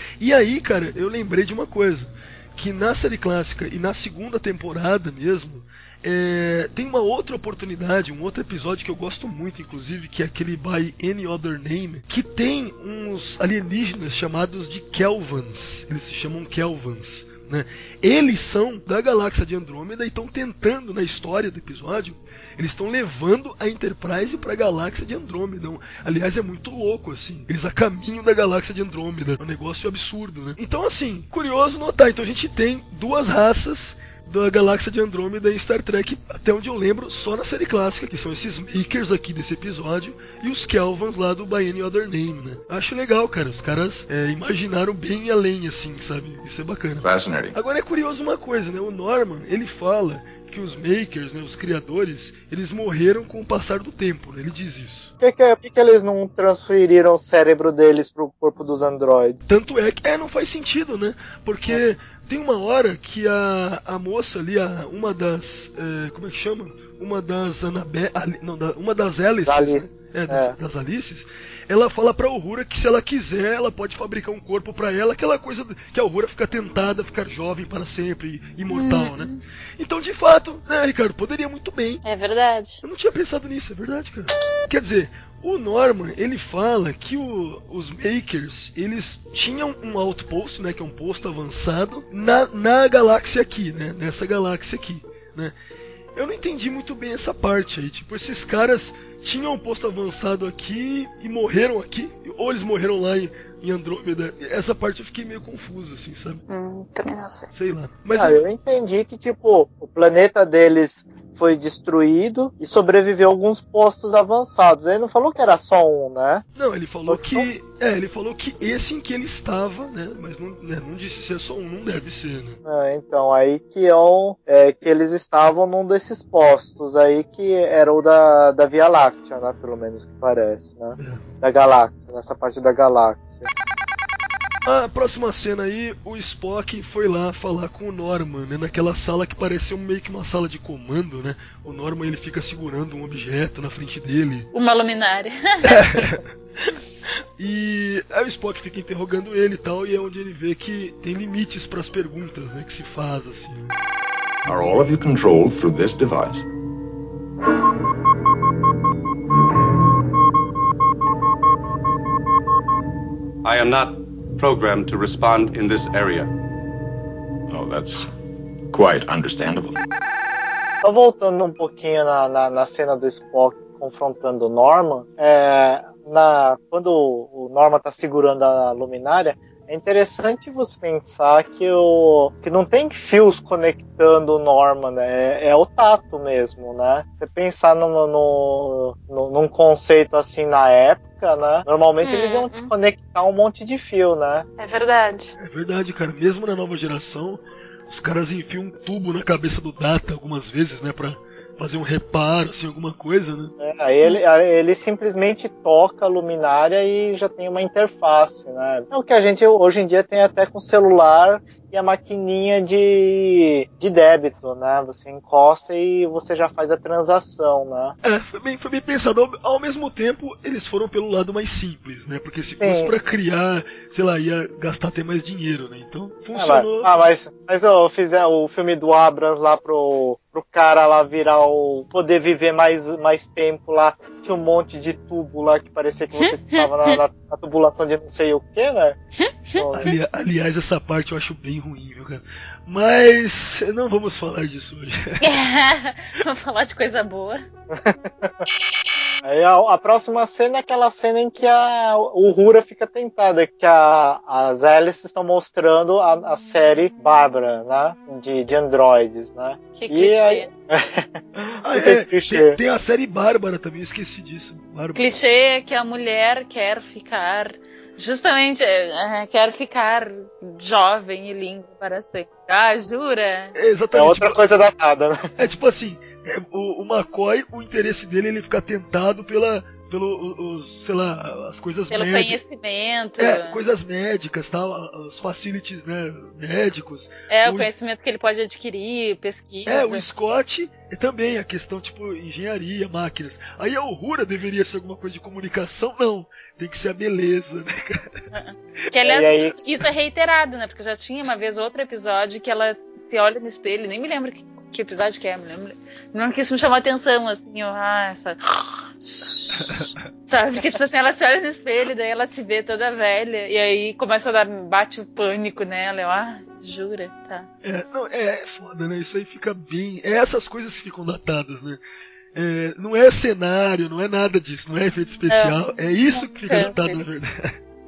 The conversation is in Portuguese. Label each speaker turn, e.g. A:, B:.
A: E aí, cara, eu lembrei de uma coisa, que na série clássica e na segunda temporada mesmo, é, tem uma outra oportunidade, um outro episódio que eu gosto muito, inclusive, que é aquele By Any Other Name, que tem uns alienígenas chamados de Kelvans. Eles se chamam Kelvans. Né? Eles são da galáxia de Andrômeda e estão tentando, na história do episódio, eles estão levando a Enterprise para a galáxia de Andrômeda. Aliás, é muito louco, assim. Eles a caminho da galáxia de Andrômeda. É um negócio absurdo, né? Então, assim, curioso notar. Então, a gente tem duas raças da galáxia de Andrômeda em Star Trek, até onde eu lembro, só na série clássica, que são esses makers aqui desse episódio e os Kelvans lá do By Any Other Name, né? Acho legal, cara. Os caras é, imaginaram bem além, assim, sabe? Isso é bacana.
B: Fascinating.
A: Agora é curioso uma coisa, né? O Norman, ele fala que os makers, né, os criadores, eles morreram com o passar do tempo, né? Ele diz isso.
C: Por que, que, que que eles não transferiram o cérebro deles pro corpo dos androides?
A: Tanto é que é, não faz sentido, né? Porque tem uma hora que a, a moça ali, a, uma das. é, como é que chama? Uma das Anabe, Ali- não, da- uma das Alices,
C: Da Alice.
A: né? É, das,
C: É.
A: das Alices, ela fala pra Uhura que se ela quiser, ela pode fabricar um corpo pra ela, aquela coisa que a Uhura fica tentada a ficar jovem para sempre, imortal, né? Então, de fato, né, Ricardo, poderia muito bem.
D: É verdade.
A: Eu não tinha pensado nisso, é verdade, cara. Quer dizer, o Norman, ele fala que o- os Makers, eles tinham um outpost, né, que é um posto avançado, na, na galáxia aqui, né, nessa galáxia aqui, né. Eu não entendi muito bem essa parte aí, tipo, esses caras tinham um posto avançado aqui e morreram aqui, ou eles morreram lá em, em Andrômeda. Essa parte eu fiquei meio confuso, assim, sabe?
D: Hum, também não sei.
A: Sei lá. Mas
C: Ah, eu entendi que, tipo, o planeta deles foi destruído e sobreviveu alguns postos avançados. Ele não falou que era só um, né?
A: Não, ele falou
C: Só
A: que. É, ele falou que esse em que ele estava, né? Mas não, né, não disse se é só um, não deve ser, né?
C: Ah, então, aí que, é um, é, que eles estavam num desses postos aí que era o da, da Via Láctea, né? Pelo menos que parece, né? Da galáxia, nessa parte da galáxia.
A: A próxima cena aí, o Spock foi lá falar com o Norman, né? Naquela sala que parecia meio que uma sala de comando, né? O Norman ele fica segurando um objeto na frente dele.
D: Uma luminária.
A: E aí o Spock fica interrogando ele e tal, e é onde ele vê que tem limites para as perguntas, né? Que se faz assim.
B: Are all of you controlled through this device?
E: I am not programmed to respond in this area.
B: Oh, that's quite understandable.
C: Só voltando um pouquinho na, na, na cena do Spock confrontando o Norman, é, na, quando o Norman tá segurando a luminária, é interessante você pensar que, o, que não tem fios conectando o Norman, né? É, é o tato mesmo, né? Você pensar no, no, no- num conceito assim na época, né? Normalmente eles iam
D: Uhum.
C: conectar um monte de fio, né?
D: É verdade.
A: É verdade, cara. Mesmo na nova geração, os caras enfiam um tubo na cabeça do Data algumas vezes, né? Pra fazer um reparo, assim, alguma coisa, né?
C: É, aí ele, aí ele simplesmente toca a luminária e já tem uma interface, né? É o que a gente hoje em dia tem até com celular e a maquininha de, de débito, né? Você encosta e você já faz a transação, né?
A: É, foi bem, foi bem pensado. Ao, ao mesmo tempo, eles foram pelo lado mais simples, né? Porque se fosse pra criar, sei lá, ia gastar até mais dinheiro, né? Então,
C: Ah,
A: funcionou.
C: mas, ah, mas, mas eu fizer o filme do Abrams lá pro, pro cara lá virar o. poder viver mais, mais tempo lá. Tinha um monte de tubo lá que parecia que você tava na, na- na tubulação de não sei o que, né?
A: Ali- aliás, essa parte eu acho bem ruim, viu, cara? Mas não vamos falar disso hoje.
D: Vamos falar de coisa boa.
C: Aí a, a próxima cena é aquela cena em que a, o Hura fica tentada, que a, as Alice estão mostrando a, a série Bárbara, né? De, de androides, né?
D: Que
C: E
D: clichê.
C: aí-
A: Ah, é,
C: clichê.
A: tem, tem a série Bárbara também, esqueci disso. Bárbara.
D: Clichê é que a mulher quer ficar. Justamente, é, quer ficar jovem e linda para sempre. Ah, jura?
A: É,
C: É
A: exatamente.
C: outra coisa datada, né?
A: É tipo assim, é, o, o McCoy, o interesse dele é ele ficar tentado pela, pelo, os, sei lá, as coisas
D: Pelo
A: médicas.
D: conhecimento.
A: É, coisas médicas, tal, os facilities, né, médicos.
D: É, o
A: o-
D: conhecimento que ele pode adquirir, pesquisa.
A: É, o Scott é também a questão, tipo, engenharia, máquinas. Aí a Uhura deveria ser alguma coisa de comunicação? Não. Tem que ser a beleza, né, cara?
D: Que aliás,
C: E aí-
D: isso, isso é reiterado, né? Porque já tinha uma vez outro episódio que ela se olha no espelho, nem me lembro que, que episódio que é, me lembro. Me lembro que isso me chamou a atenção, assim, eu, ah, essa. Sabe? Porque, tipo assim, ela se olha no espelho, daí ela se vê toda velha, e aí começa a dar, bate o pânico nela, eu, ah, jura, tá.
A: É, não, é, é foda, né? Isso aí fica bem. É essas coisas que ficam datadas, né? É, não é cenário, não é nada disso, não é efeito especial. É, isso que fica
D: É,
A: datado, na verdade.